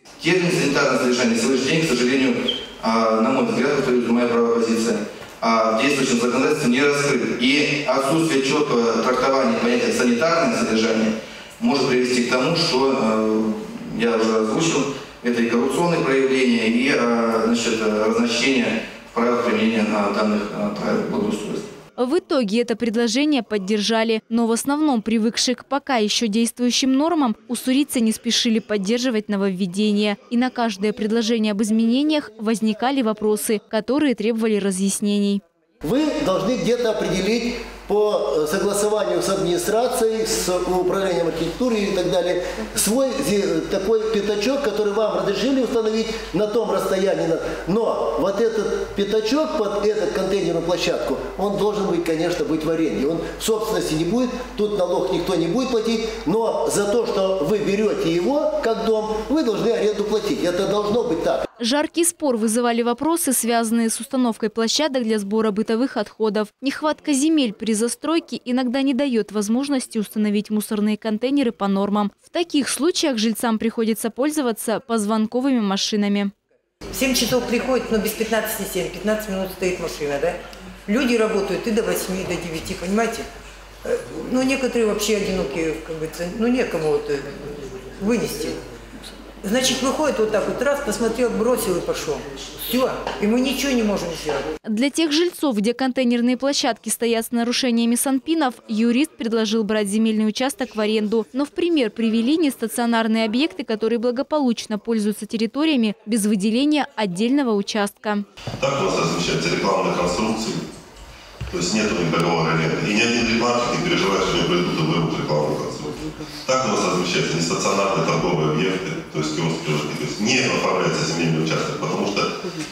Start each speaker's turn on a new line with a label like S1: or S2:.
S1: Термин санитарное содержание сегодняшний день, к сожалению, а, на мой взгляд, это моя правая позиция, а, в действующем законодательстве не раскрыт. И отсутствие четкого трактования понятия санитарное содержание может привести к тому, что, э, я уже озвучил, это и коррупционные проявления, и э, значит, разночтение правил применения данных э, правил благоустройства.
S2: В итоге это предложение поддержали, но в основном привыкшие к пока еще действующим нормам уссурийцы не спешили поддерживать нововведения. И на каждое предложение об изменениях возникали вопросы, которые требовали разъяснений.
S3: Вы должны где-то определить по э, согласованию с администрацией, с управлением архитектуры и так далее, свой такой пятачок, который вам разрешили установить на том расстоянии. Но вот этот пятачок под эту контейнерную площадку, он должен быть, конечно, быть в аренде. Он в собственности не будет, тут налог никто не будет платить, но за то, что вы берете его как дом, вы должны аренду платить. Это должно быть так.
S2: Жаркий спор вызывали вопросы, связанные с установкой площадок для сбора бытовых отходов. Нехватка земель при застройке иногда не дает возможности установить мусорные контейнеры по нормам. В таких случаях жильцам приходится пользоваться позвонковыми машинами.
S4: В 7 часов приходит, но без 15 7, 15 минут стоит машина, да? Люди работают и до 8, и до 9, понимаете? Э, ну, некоторые вообще одинокие, как говорится, ну, некому вот э, вынести. Значит, выходит вот так вот, раз, посмотрел, бросил и пошел. Все, и мы ничего не можем сделать.
S2: Для тех жильцов, где контейнерные площадки стоят с нарушениями санпинов, юрист предложил брать земельный участок в аренду. Но в пример привели нестационарные объекты, которые благополучно пользуются территориями без выделения отдельного участка.
S5: Так у нас размещаются рекламные конструкции, то есть нет договора аренды. И ни один рекламщик не переживает, что не пройдут и. Так у нас размещаются нестационарные торговые объекты, то есть киоски, то есть не оформляется земельный участок, потому что